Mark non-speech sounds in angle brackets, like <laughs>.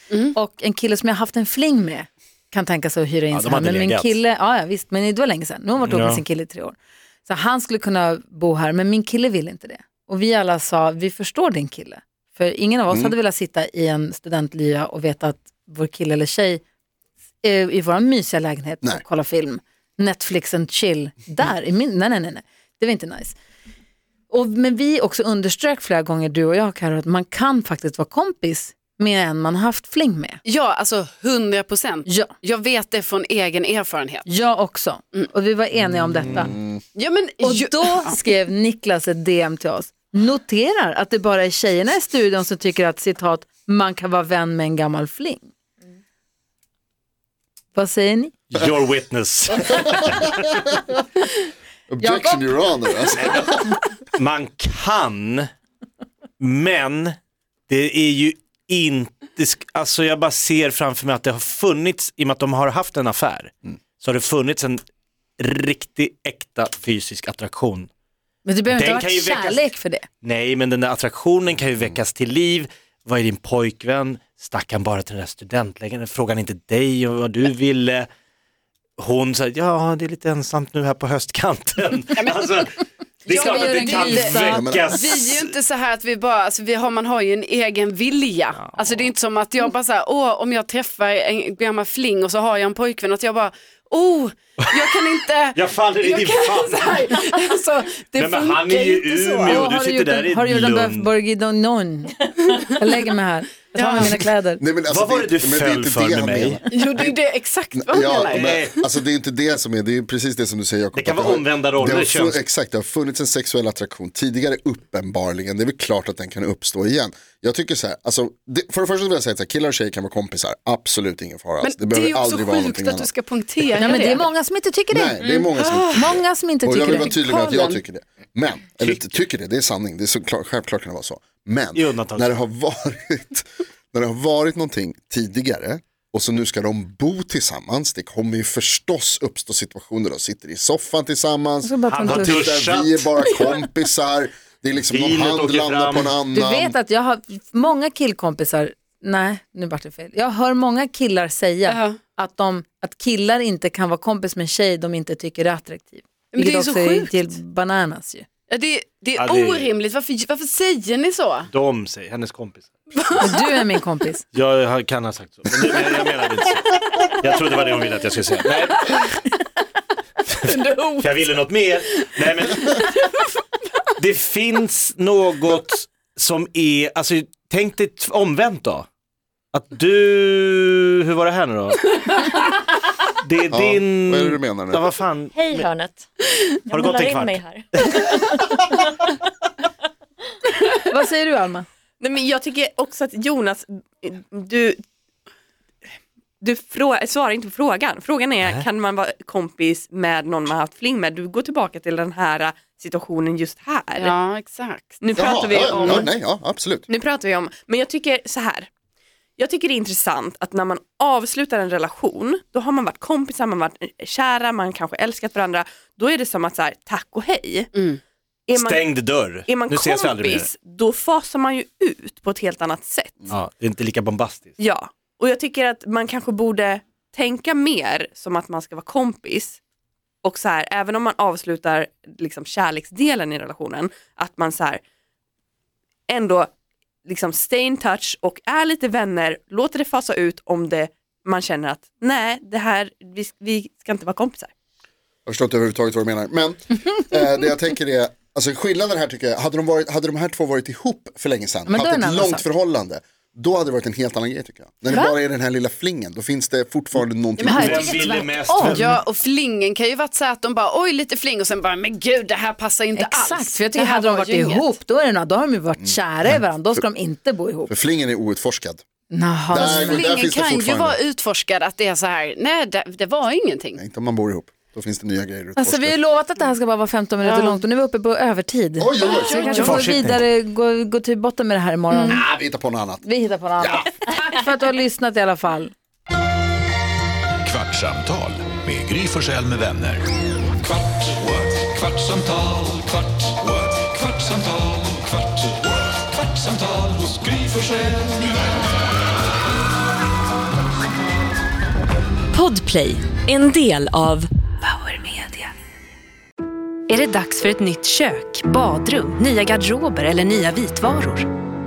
Och en kille som jag haft en fling med kan tänka sig att hyra in Ja, de sig här. hade Men min legat. kille, ja ja, visst, men det var länge sedan. Nu har hon varit ihop med Ja. sin kille i tre år. Så han skulle kunna bo här, men min kille vill inte det. Och vi alla sa, vi förstår din kille. För ingen av oss hade velat sitta i en studentlya och veta att vår kille eller tjej eh, i vår mysiga lägenhet Nej. och kolla film. Netflix and chill, där, i min, nej nej nej, nej. det var inte nice. Och, men vi också underströk flera gånger, du och jag Karo, att man kan faktiskt vara kompis med en man haft fling med. Ja, alltså 100 procent. Ja. Jag vet det från egen erfarenhet. Jag också. Och vi var eniga om detta. Ja, men, Och ju- då skrev Niklas ett DM till oss. Noterar att det bara är tjejerna i studion som tycker att citat, man kan vara vän med en gammal fling. Vad säger ni? Your <laughs> witness. Objection your honor. Alltså. Man kan, men det är ju inte, sk- alltså jag bara ser framför mig att det har funnits, i och med att de har haft en affär, så har det funnits en riktig äkta fysisk attraktion. Men det behöver Den inte ha kan ju varit väckas- kärlek för det. Nej, men den där attraktionen kan ju väckas till liv. Vad är din pojkvän? Stack han bara till den där studentlägenheten? Frågade han inte dig och vad du ville? Hon sa, ja det är lite ensamt nu här på höstkanten. Alltså, det är Ja, klart vi att gör det en kan gris. väckas. Vi är ju inte så här att vi bara, alltså vi har, man har ju en egen vilja. Alltså det är inte som att jag bara så här, åh om jag träffar en gammal fling och så har jag en pojkvän att jag bara, oh, jag kan inte. <laughs> Jag faller i jag din kan- famn. så här, alltså, det Nej, men funkar han är ju inte så. Umeå. Åh, du har, du sitter gjort där i en, har du gjort en Lund. böfburg i Donnon? Jag lägger mig här. Jag tar med mina kläder. Nej, men alltså, Vad var det du men föll inte för det med han mig? menar. Jo det är det är exakt vad jag Ja, menar. men, alltså det är inte det som är, det är precis det som du säger Jakob. Det kan att vara har- omvända roller, det har köns- fun- Exakt, det har funnits en sexuell attraktion tidigare uppenbarligen. Det är väl klart att den kan uppstå igen. Jag tycker så här, alltså, det, för det första vill jag säga att så här, killar och tjejer kan vara kompisar, absolut ingen fara. Men alls. alltså, det det, är behöver ju också aldrig vara sjukt någonting att du annat. ska Ah. punktera Ja, men det är många som inte tycker det. Nej, det är många som inte tycker det. Många som inte Och jag tycker vill vara det. tydlig med att jag Karlen. tycker det. Men, eller inte tycker det, det är sanning, det är såklart, självklart kan det vara så. Men, I undantags- <laughs> när det har varit, när det har varit någonting tidigare Och så nu ska de bo tillsammans. Det kommer ju förstås uppstå situationer. De sitter i soffan tillsammans. ska bara Han har punkt tur. ut. Där vi är bara kompisar. Det är liksom någon Bilen hand åker landar fram. på en annan. Du vet att jag har många killkompisar, nej nu vart det fel, jag hör många killar säga Ja. att, de, att killar inte kan vara kompis med en tjej de inte tycker är attraktiv. Men det är ju Vilket så också är sjukt. till bananas ju. Ja, det, det är Ja, det- orimligt, varför, varför säger ni så? De säger, hennes kompis. Men du är min <laughs> kompis. Jag har- kan ha sagt så, men jag, jag menade inte så. Jag trodde det var det hon ville att jag skulle säga. Nej. För jag ville något mer. Nej, men... Det finns något som är, alltså tänk dig t- omvänt då. Att du, hur var det här nu då? Det är Ja, din... vad är det du menar nu? Ja, vad fan. Hej hörnet. Jag Har det gått målar en in kvart? mig här. Vad säger du Alma? Nej, men jag tycker också att Jonas, du, du frå- svarar inte på frågan. Frågan är, kan man vara kompis med någon man har haft fling med? Du går tillbaka till den här ä, situationen just här. Ja, exakt. Nu Jaha, pratar vi ja, om ja, nej, ja, absolut. Nu pratar vi om, men jag tycker så här. Jag tycker det är intressant att när man avslutar en relation, då har man varit kompisar, man har varit kära, man kanske älskat varandra. Då är det som att så här, tack och hej. Mm. Är man, Stängd dörr. är man nu ses vi aldrig mer. kompis, då fasar man ju ut på ett helt annat sätt. Ja, det är inte lika bombastiskt. Ja, och jag tycker att man kanske borde tänka mer som att man ska vara kompis. Och så här, även om man avslutar liksom kärleksdelen i relationen, att man så här ändå liksom stay in touch och är lite vänner, låter det fasa ut om det man känner att nej, det här, vi, vi ska inte vara kompisar. Jag förstår inte överhuvudtaget vad du <laughs> menar. Men eh, det jag tänker är, alltså skillnaden här tycker jag, hade de, varit, hade de här två varit ihop för länge sedan, Men då är det haft en ett annan långt sak. förhållande, då hade det varit en helt annan grej tycker jag. När det bara är den här lilla flingen, då finns det fortfarande någonting. Mm. men här- kvar. Vem tycker ville tvärtom. mest? Vem Ja, och flingen kan ju varit så här att de bara oj lite fling och sen bara men gud det här passar inte Exakt, alls. för jag tycker Det här hade de var varit ju inget. ihop då, är det, nå- då har de ju Mm. varit kära i varandra, då ska de inte bo ihop. Alltså, För flingen är outforskad. Naha, Där- men- men där Flingen finns det kan ju fortfarande. vara utforskad att det är så här, nej det, det var ingenting. Nej, inte om man bor ihop, då finns det nya grejer att utforska. Alltså vi har ju lovat att det här ska bara vara 15 minuter långt och nu är vi uppe på övertid. Oj, oj, Så vi oj. kanske får gå Fortsättning. vidare, gå, gå till botten med det här imorgon. Mm. Ah, vi hittar på något annat. Vi hittar på något annat. Tack för att du har lyssnat i alla fall. Kvartsamtal med Gry Forssell med vänner. Kvart, what? kvartsamtal, kvart, what? kvartsamtal, kvart, what? kvartsamtal hos Gry Forssell med vänner. Podplay, en del av Power Media. Är det dags för ett nytt kök, badrum, nya garderober eller nya vitvaror?